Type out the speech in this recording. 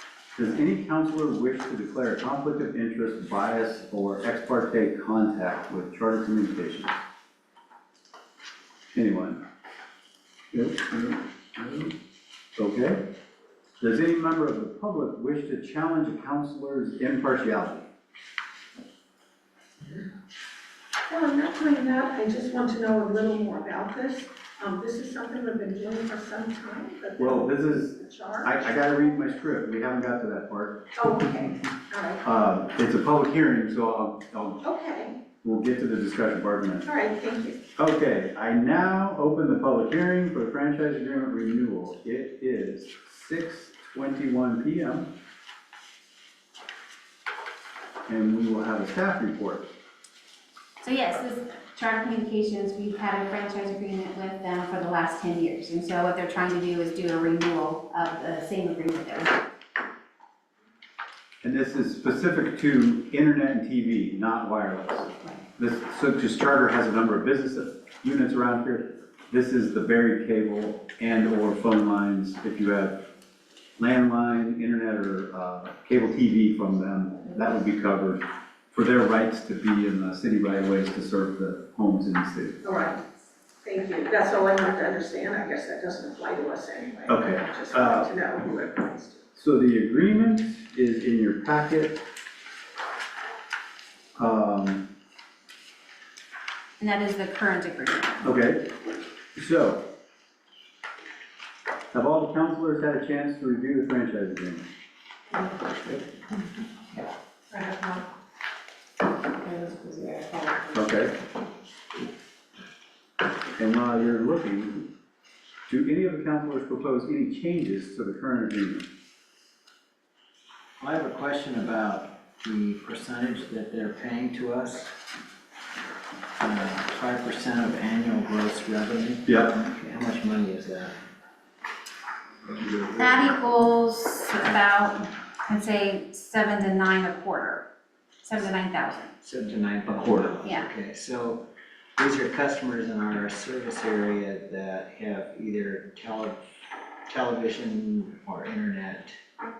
Does any counselor wish to declare a conflict of interest, bias, or ex parte contact with Charter Communications? Anyone? Yes, I don't- I don't. Okay. Does any member of the public wish to challenge a counselor's impartiality? Well, I'm not doing that, I just want to know a little more about this. Um, this is something we've been doing for some time, but. Well, this is, The charge? I, I gotta read my script. We haven't got to that part. Oh, okay, all right, Uh, it's a public hearing, so I'll, I'll okay, We'll get to the discussion part in a minute. all right, thank you. Okay, I now open the public hearing for the franchise agreement renewal. It is six twenty-one PM. And we will have a staff report. So yes, this Charter Communications, we've had a franchise agreement with them for the last ten years. And so what they're trying to do is do a renewal of the same agreement that was, And this is specific to internet and TV, not wireless. This, so just Charter has a number of business units around here. This is the buried cable and/or phone lines. If you have landline, internet, or uh, cable TV from them, that would be covered for their rights to be in the city right of ways to serve the homes in the city. All right, thank you, that's all I wanted to understand, I guess that doesn't apply to us anyway. Okay, I Just wanted to know who it applies to. So the agreement is in your packet. Um, and that is the current agreement. Okay, so, have all the counselors had a chance to review the franchise agreement? I have not. Okay. And while you're looking, do any of the counselors propose any changes to the current agreement? I have a question about the percentage that they're paying to us. Uh, Five percent of annual gross revenue. Yep. Okay, How much money is that? That equals about, I'd say, seven to nine a quarter, seven to nine thousand. Seven to nine. A quarter. Yeah. Okay, so these are customers in our service area that have either tele, television or internet,